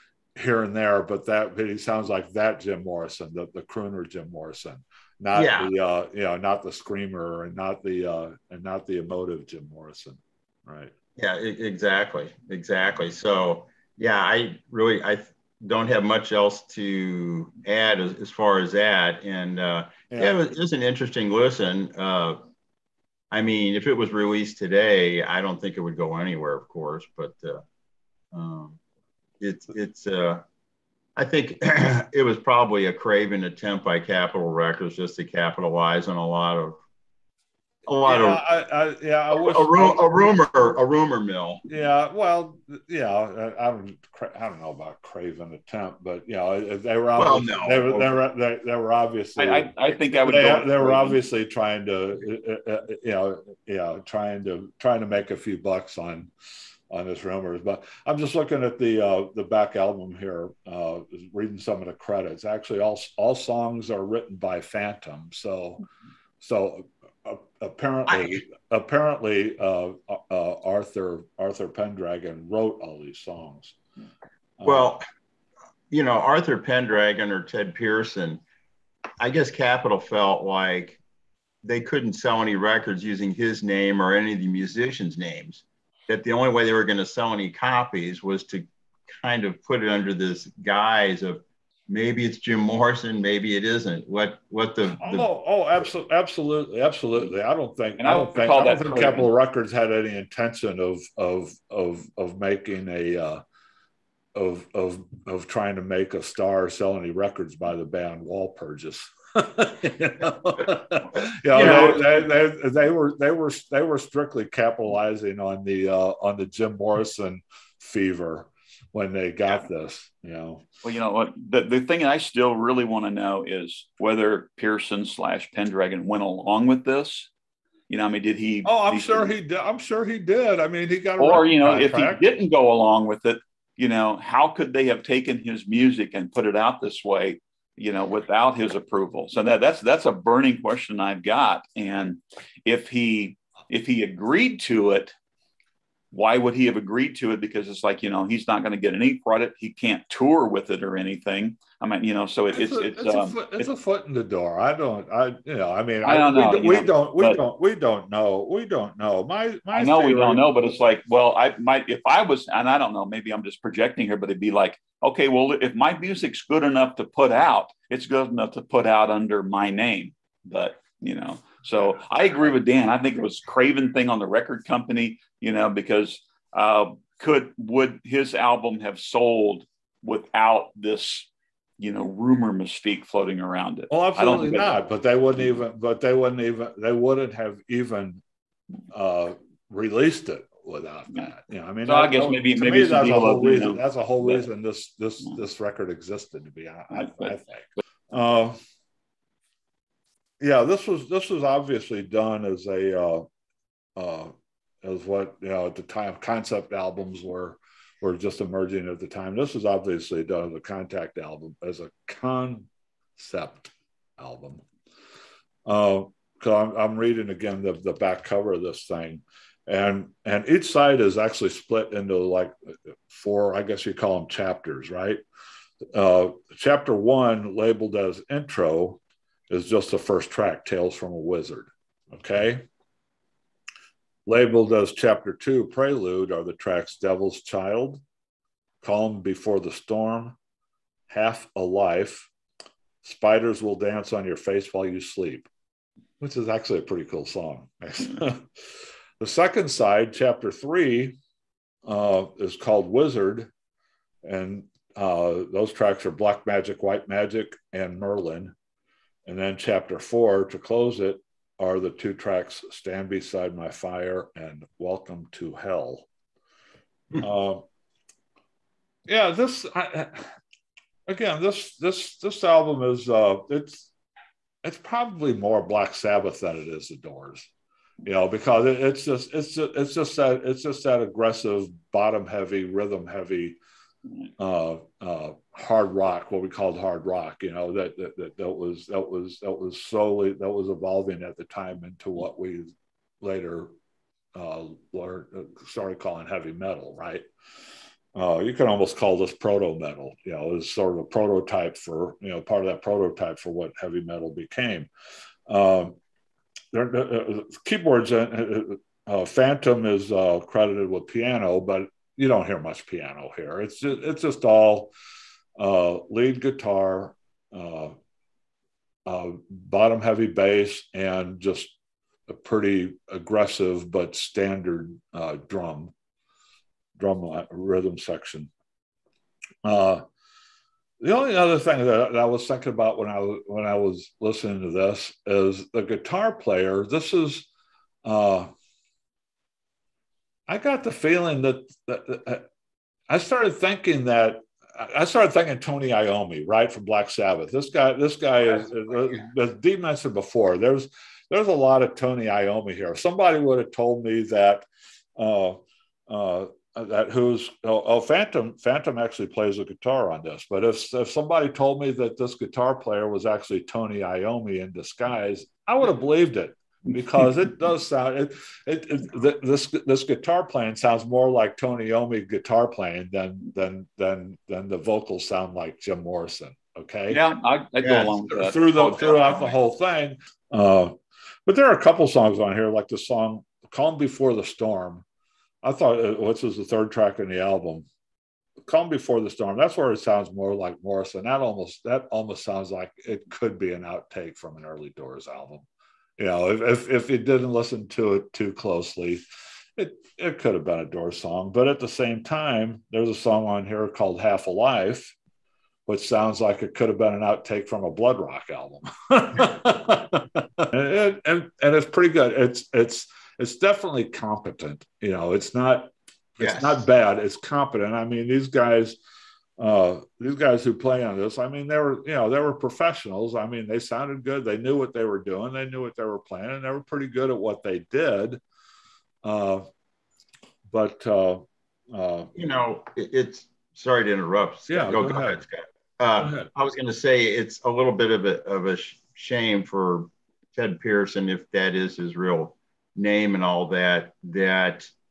here and there, but that but he sounds like that Jim Morrison, the, the crooner Jim Morrison, not yeah. the uh, you know, not the screamer and not the uh, and not the emotive Jim Morrison, right? Yeah, exactly, exactly. So yeah, I really I don't have much else to add as, as far as that. And uh, yeah. yeah, it, it, was, an interesting listen. Uh, I mean, if it was released today, I don't think it would go anywhere, of course, but uh, um, it's it's. Uh, I think it was probably a craven attempt by Capitol Records just to capitalize on a lot of a lot yeah, of I, I, yeah, I was, a, ru- a, rumor, a rumor mill. Yeah, well, yeah, I, I don't, I don't know about craven attempt, but you know, they were obviously, well, no. they, were, they, were, they, they were obviously. I, I think I would. They, they were obviously trying to, uh, uh, uh, you know, you know, trying to trying to make a few bucks on on this rumors. But I'm just looking at the uh, the back album here, uh, reading some of the credits. Actually, all all songs are written by Phantom, so so apparently I, apparently uh, uh, Arthur Arthur Pendragon wrote all these songs. Well, you know Arthur Pendragon or Ted Pearson, I guess Capitol felt like they couldn't sell any records using his name or any of the musicians' names. That the only way they were going to sell any copies was to kind of put it under this guise of maybe it's Jim Morrison, maybe it isn't. What what the, the oh oh absolutely absolutely absolutely. I don't think and I don't think I don't think Capitol Records had any intention of of of of making a uh, of of of trying to make a star sell any records by the band Walpurgis. You know, know, they, they, they, were they were they were strictly capitalizing on the uh, on the Jim Morrison fever when they got yeah. this, you know. Well, you know what? The, the thing I still really want to know is whether Pearson slash Pendragon went along with this. You know, I mean, did he? Oh, I'm sure he did. I'm sure he did. I mean, he got. Or you know, contract. if he didn't go along with it, you know, how could they have taken his music and put it out this way? You know, without his approval. So that that's that's a burning question I've got. And if he if he agreed to it, why would he have agreed to it? Because it's like, you know, he's not going to get any credit. He can't tour with it or anything. I mean, you know, so it, it's, it's, it's, um, a foot, it's, a foot in the door. I don't, I, you know, I mean, I don't know. We, we know, don't, we don't, we don't know. We don't know. My, my I know we don't know, but it's like, well, I might, if I was, and I don't know, maybe I'm just projecting here, but it'd be like, okay, well, if my music's good enough to put out, it's good enough to put out under my name. But, you know, so I agree with Dan. I think it was Craven thing on the record company, you know, because uh, could would his album have sold without this, you know, rumor mystique floating around it? Well, absolutely not. But they wouldn't even. But they wouldn't even. They wouldn't have even uh, released it without that. You know, I mean, so I guess maybe maybe me, that's a whole reason. You know, that's a whole reason this this this record existed to be. I, I, I think. Uh, yeah, this was this was obviously done as a uh, uh, as what you know at the time concept albums were were just emerging at the time. This was obviously done as a contact album as a concept album. Uh, cause I'm, I'm reading again the, the back cover of this thing, and and each side is actually split into like four, I guess you call them chapters, right? Uh, chapter one, labeled as intro, is just the first track, Tales from a Wizard. Okay. Labeled as chapter two, Prelude, are the tracks Devil's Child, Calm Before the Storm, Half a Life, Spiders Will Dance on Your Face While You Sleep, which is actually a pretty cool song. the second side, chapter three, uh, is called Wizard, and uh, those tracks are Black Magic, White Magic, and Merlin. And then chapter four, to close it, are the two tracks Stand Beside My Fire and Welcome to Hell. Uh, yeah, this I, again, this this this album is uh, it's it's probably more Black Sabbath than it is the Doors, you know, because it, it's just it's just, it's just that it's just that aggressive, bottom heavy, rhythm heavy uh, uh, hard rock, what we called hard rock, you know, that, that, that, was, that was, that was slowly, that was evolving at the time into what we later uh, learned, started calling heavy metal, right? Uh, you can almost call this proto metal, you know, is sort of a prototype for, you know, part of that prototype for what heavy metal became. Um, there, uh, keyboards, uh, uh, Phantom is uh, credited with piano, but you don't hear much piano here. It's just, it's just all uh, lead guitar, uh, uh, bottom heavy bass, and just a pretty aggressive but standard uh, drum drum rhythm section. Uh, the only other thing that, I was thinking about when I was when I was listening to this is the guitar player. This is uh, I got the feeling that, that, that I started thinking that I started thinking Tony Iommi, right from Black Sabbath. This guy, this guy is, as Dee mentioned before. There's there's a lot of Tony Iommi here. somebody would have told me that uh, uh, that who's oh, oh, Phantom Phantom actually plays a guitar on this, but if if somebody told me that this guitar player was actually Tony Iommi in disguise, I would have believed it because it does sound it, it, it, this this guitar playing sounds more like Tony Iommi guitar playing than than than than the vocals sound like Jim Morrison. Okay. Yeah, I, I go along with that. through the throughout the whole thing. Uh, but there are a couple songs on here, like the song "Calm Before the Storm." I thought, uh, what's was the third track in the album? "Calm Before the Storm." That's where it sounds more like Morrison. That almost that almost sounds like it could be an outtake from an early Doors album you know, if, if, if you didn't listen to it too closely, it, it could have been a Doors song. But at the same time, there's a song on here called Half a Life, which sounds like it could have been an outtake from a Bloodrock album. and, and, and it's pretty good. It's, it's, it's definitely competent. You know, it's not, it's yes. not bad. It's competent. I mean, these guys, uh, these guys who play on this, I mean, they were, you know, they were professionals. I mean, they sounded good. They knew what they were doing. They knew what they were playing, and they were pretty good at what they did. Uh, but uh, uh, you know, it, it's sorry to interrupt. Scott. Yeah, go, go, ahead, Scott. Uh, go ahead. I was going to say it's a little bit of a of a shame for Ted Pearson if that is his real name and all that. That